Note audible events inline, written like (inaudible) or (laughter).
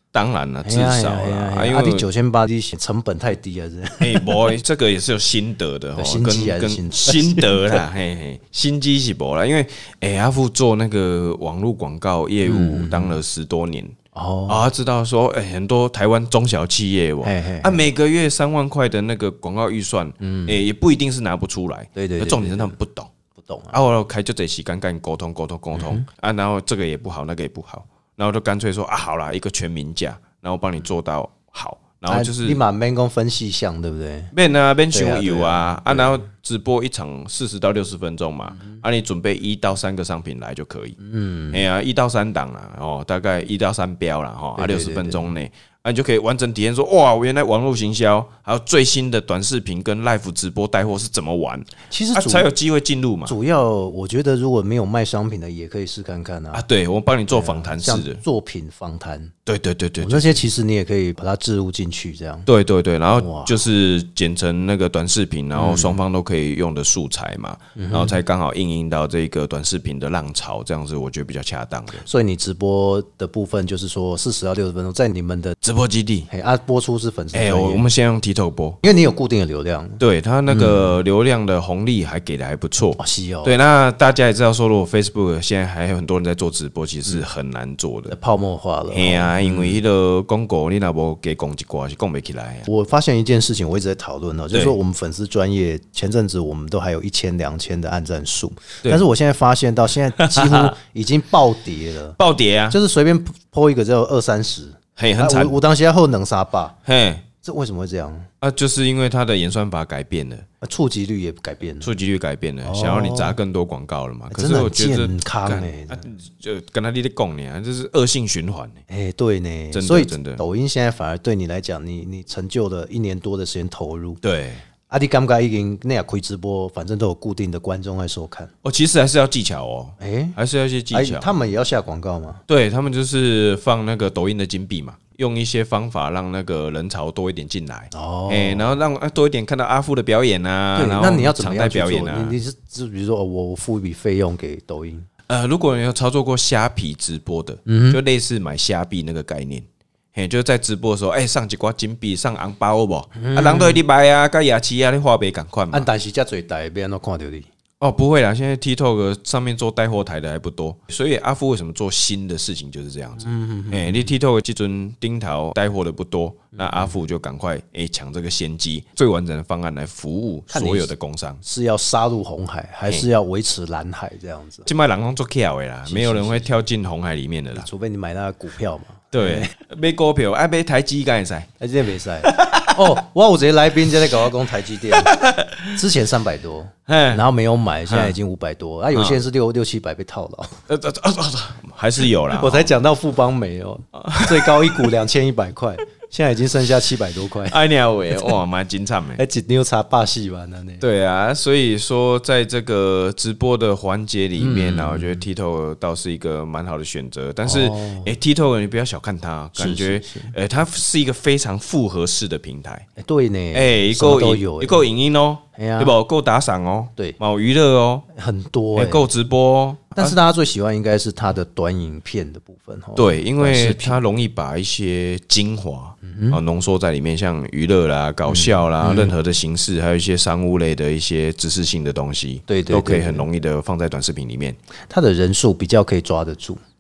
当然了，至哎少呀哎呀啦，哎啊因呀啊，第为九千八的成本太低了，啊是不 (laughs) 是哎，boy，这个也是有心得的哦，心机还跟是心跟心得啦， (laughs) 嘿嘿，心机是博啦，因为哎阿富做那个网络广告业务当了十多年。嗯哦，啊，知道说，哎、很多台湾中小企业哦嘿嘿嘿，啊，每个月三万块的那个广告预算，嗯，哎、也不一定是拿不出来，对对对重点是他们不懂，不懂啊，啊，我开就得洗干干沟通沟通沟嗯通，啊，然后这个也不好，那个也不好，然后就干脆说啊，好啦，一个全民价，然后帮你做到好，然后就啊立是。马 man 工分析项，对不对？变啊变对啊嗯熊油对啊啊，然后直播一场四十到六十分钟嘛，啊，你准备一到三个商品来就可以。嗯，哎呀，一到三档啦，哦，大概一到三标啦，哈，啊，对六对十对分钟内，啊，你就可以完整体验说，哇，我原来网络行销还有最新的短视频跟 live 直播带货是怎么玩，其实啊，主、才有机会进入嘛。主要我觉得如果没有卖商品的，也可以试看看啊，啊，对，我帮你做访谈式像的，作品访谈，对对对对那些其实你也可以把它置入进去，这样。对对对，然哇后就是剪成那个短视频，然后双方都可以用的素材嘛，然后才刚好应应到这个短视频的浪潮，这样子我觉得比较恰当的。所以你直播的部分就是说四十到六十分钟，在你们的直播基地，哎、啊，播出是粉丝哎、专业，我我们先用 TikTok 播，因为你有固定的流量，对他那个流量的红利还给的还不错哦，。西哦，对，那大家也知道说，如果 Facebook 现在还有很多人在做直播，其实是很难做的。泡沫化了。哦哎呀，因为那个公狗你那无给讲一挂是讲不起来啊。我发现一件事情，我一直在讨论哦，就是对说我们粉丝专业前阵子我们都还有一千两千的按赞数，对但是我现在发现到现在几乎已经暴跌 (laughs) 了，暴跌啊，就是随便 po 一个只有二三十，嘿，啊很惨我，我当时后能杀吧？嘿，这为什么会这样？啊，就是因为它的演算法改变了，啊触及率也改变了，触及率改变了，想要你砸更多广告了嘛。可哦哎真是的我很觉得健康干哎、啊就跟他你在讲呢，这是恶性循环欸哎、对呢，真的所以真的抖音现在反而对你来讲，你你成就了一年多的时间投入，啊对，阿弟敢不敢已经那样亏直播，反正都有固定的观众在收看，哦，其实还是要技巧哦，哎、还是要一些技哎巧。他们也要下广告吗？对他们就是放那个抖音的金币嘛，用一些方法让那个人潮多一点进来，哦哎，然后让啊多一点看到阿富的表演啊，对，然后那你要怎么常态样去表做？演啊你？你是就比如说，哦我我付一笔费用给抖音，呃，如果你有操作过虾皮直播的，嗯就类似买虾币那个概念，嘿，就是在直播的时候，哎、上几挂金币，上红包不？嗯啊，人都一拜啊，跟牙齿啊，你花呗赶快嘛按。但是这最大别人都看到你，哦，不会啦，现在 TikTok 上面做带货台的还不多，所以阿富为什么做新的事情就是这样子。嗯哎、你 TikTok 这尊丁桃带货的不多，那阿富就赶快哎抢、这个先机，最完整的方案来服务看你所有的工商。是要杀入红海，还是要维持蓝海这样子？金麦郎工做 K 的啦，没有人会跳进红海里面的啦。除非你买那个股票嘛，对，买股票爱买台积干噻。哎，这没赛哦，哇，我直接来宾在那搞工台积电，之前三百多，哎，嗯然后没有买，现在已经五百多，啊，有些人是六六七百被套牢。呃呃呃呃，还是有啦 (laughs)。哦我才讲到富邦没哦，最高一股两千一百块，现在已经剩下七百多块，哎鸟喂， (laughs) 哇，蛮精彩的。哎，一牛茶霸戏完了呢。对啊，所以说在这个直播的环节里面嗯呢、啊，我觉得 Tito 倒是一个蛮好的选择。但是，哦哎，Tito 你不要小看它，感觉，呃，它是一个非常复合式的平台。哎对呢，哎，什么够都有，影，够影音哦，哎呀对不？够打赏哦，对够娱乐哦，很多哎哎，够直播哦。但是大家最喜欢应该是它的短影片的部分哈。对，因哦短为视频嗯它容易把一些精华啊浓缩在里面，像娱乐啦、搞笑啦、任何的形式，还有一些商务类的一些知识性的东西，对对都可以对很容易的放在短视频里面。它的人数比较可以抓得住，